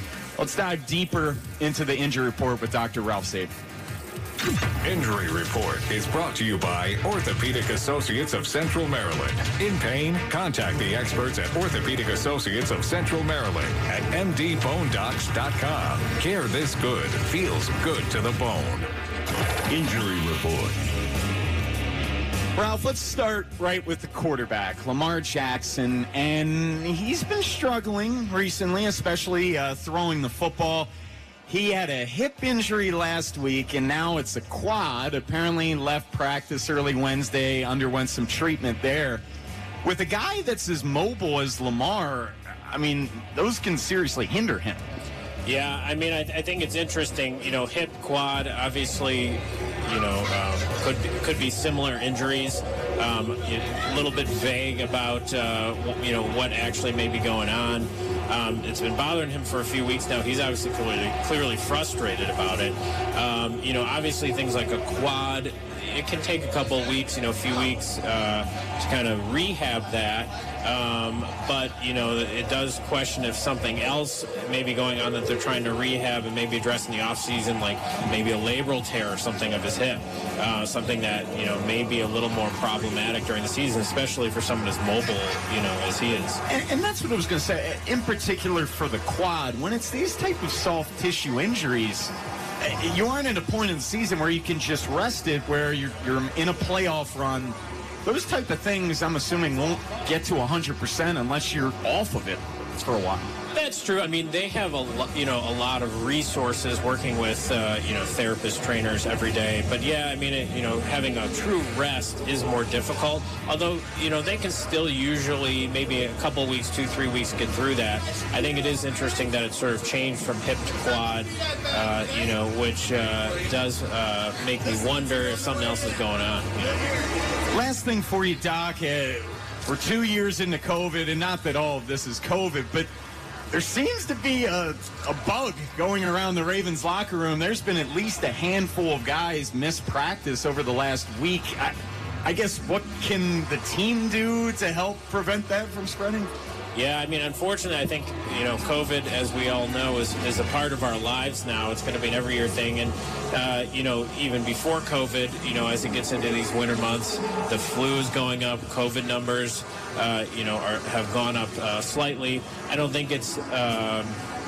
Let's dive deeper into the injury report with Dr. Ralph. Injury Report is brought to you by Orthopedic Associates of Central Maryland. In pain, contact the experts at Orthopedic Associates of Central Maryland at mdbonedocs.com. Care this good feels good to the bone. Injury Report. Ralph, let's start right with the quarterback, Lamar Jackson. And he's been struggling recently, especially uh, throwing the football. He had a hip injury last week, and now it's a quad. Apparently, left practice early Wednesday, underwent some treatment there. With a guy that's as mobile as Lamar, I mean, those can seriously hinder him. Yeah, I mean, I, I think it's interesting. You know, hip, quad, obviously, you know, um, could be, could be similar injuries. Um, a little bit vague about uh, you know what actually may be going on. Um, it's been bothering him for a few weeks now. He's obviously clearly, clearly frustrated about it. Um, you know, obviously things like a quad, it can take a couple of weeks, you know, a few weeks uh, to kind of rehab that. Um, but, you know, it does question if something else may be going on that they're trying to rehab and maybe address in the offseason, like maybe a labral tear or something of his hip. Uh, something that, you know, may be a little more problematic during the season, especially for someone as mobile, you know, as he is. And, and that's what I was going to say. In particular for the quad, when it's these type of soft tissue injuries, eh, you aren't at a point in the season where you can just rest it, where you're, you're in a playoff run. Those type of things, I'm assuming, won't get to 100% unless you're off of it for a while. That's true. I mean, they have a lo- you know a lot of resources working with uh, you know therapist trainers every day. But yeah, I mean, it, you know, having a true rest is more difficult. Although you know they can still usually maybe a couple weeks, two three weeks get through that. I think it is interesting that it sort of changed from hip to quad. Uh, you know, which uh, does uh, make me wonder if something else is going on. You know? Last thing for you, Doc. We're two years into COVID, and not that all of this is COVID, but there seems to be a, a bug going around the Ravens locker room. There's been at least a handful of guys miss practice over the last week. I, I guess what can the team do to help prevent that from spreading? Yeah, I mean, unfortunately, I think you know, COVID, as we all know, is, is a part of our lives now. It's going to be an every year thing, and uh, you know, even before COVID, you know, as it gets into these winter months, the flu is going up. COVID numbers, uh, you know, are, have gone up uh, slightly. I don't think it's. Um,